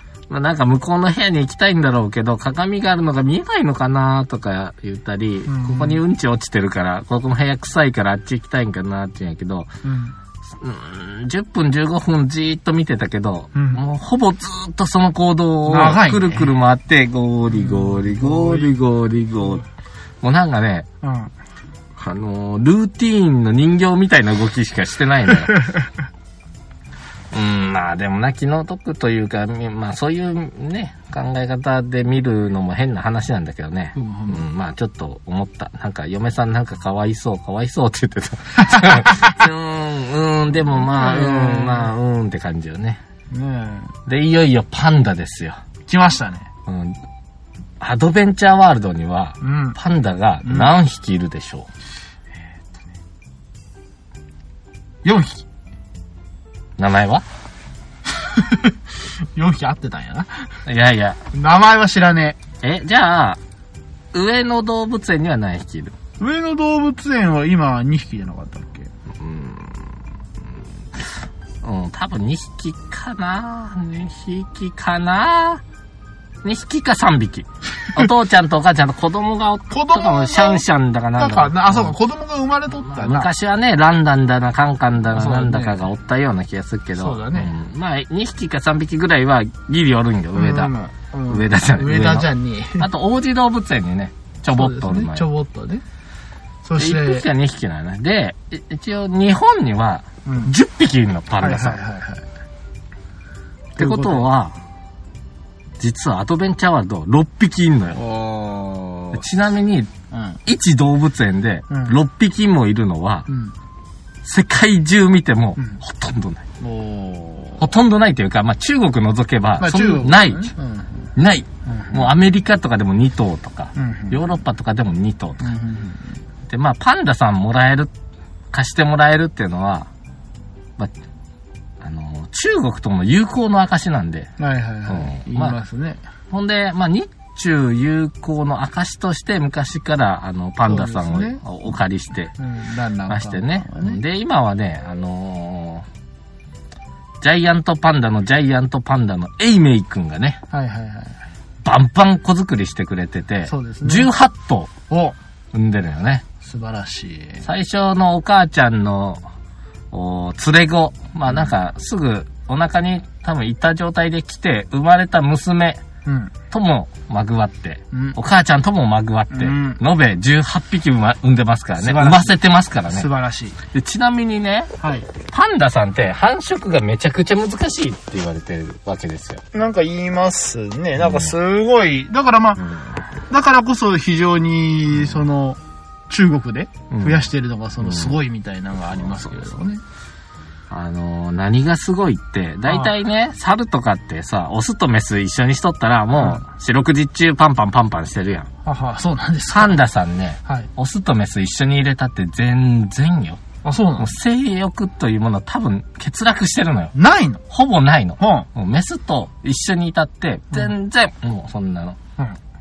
まあ、なんか向こうの部屋に行きたいんだろうけど、鏡があるのが見えないのかなとか言ったり、うんここにうんち落ちてるから、ここの部屋臭いからあっち行きたいんかなって言うんやけど、うん。うーん10分15分じーっと見てたけど、うんもうほぼずーっとその行動を長いくねるくる回って、ゴーリゴーリゴーリゴーリゴーリ。もうなんかね、うん。あのールーティーンの人形みたいな動きしかしてない のよ。うん、まあでもな、気の毒というか、みまあそういうね、考え方で見るのも変な話なんだけどね。ううんうんん、まあちょっと思った。なんか、嫁さんなんかかわいそう、かわいそうって言って た。うーん、うん、でもまあ、うん、まあ、うんって感じよね。ねで、いよいよパンダですよ。え。来ましたね。うん、アドベンチャーワールドには、うん。パンダが何匹いるでしょう、 4匹。名前は4匹合ってたんやな。いやいや。名前は知らねえ、じゃあ、上野動物園には何匹いるえ。上野動物園は今2匹じゃなかったっけうん、多分2匹かな2匹かな2匹か3匹。 お父ちゃんとお母ちゃんと子供がおった子供かも、シャンシャンだかなだんだからな、あ、そうか、ん子供が生まれとったな。昔はね、ランダンだな、カンカンだな、そうだなねんだかがおったような気がするけど。そうだねうんまあ、2匹か3匹ぐらいはギリおるんよ、上田。うん。上田じゃね上田じゃねえ。あと、王子動物園にね、ちょぼっとおるのそうですねよちょぼっとね。そし1て匹、は2匹なのね。で、い一応日本にはうん10匹いるの、パはンいダさはん。いはいはい。ってことは、実はアドベンチャーワールド6匹いるのよ。おでちなみに、うん。一動物園でうん6匹もいるのは、世界中見てもうんほとんどない。うん。おほとんどないというか、まあ中国除けば、まあそん中国ねない、うん。ない。うんもうアメリカとかでも2頭とか、うんヨーロッパとかでも2頭とかう。ん。で、まあ、パンダさんもらえる、貸してもらえるっていうのは、まあ、あの、中国との友好の証なんで、はいはいはい。うん言いますね。ほんで、まあ、日中友好の証として昔から、あの、パンダさんそを、うですねお借りしてうん。ランナーましてね。で、今はね、あのージャイアントパンダのジャイアントパンダのエイメイくんがね、はいはいはい。バンバン子作りしてくれてて、そうですね18頭お産んでるよね。素晴らしい。最初のお母ちゃんのお連れ子、まあなんかすぐお腹に多分いた状態で来て生まれた娘うん。ともまぐわって、うんお母ちゃんともまぐわって、うん延べ18匹産ま産んでますから素ね、晴らしい産ませてますからね素晴らしい。で。ちなみにね、はい。パンダさんって繁殖がめちゃくちゃ難しいって言われてるわけですよ。なんか言いますね。なんかすごい。だからまあ、だからこそ非常に、その、中国で増やしてるのが、その、すごいみたいなのがありますけれどもね。あのー何がすごいって、大体ね、猿とかってさ、オスとメス一緒にしとったらもう四六時中パンパンパンパンしてるやん。はは、そうなんです。パンダさんね、はい。オスとメス一緒に入れたって全然よ。あ、そうなものう性欲というものは多分欠落してるのよ。ないのほぼないの。はもうメスと一緒にいたって、全然、もうそんなの。あ。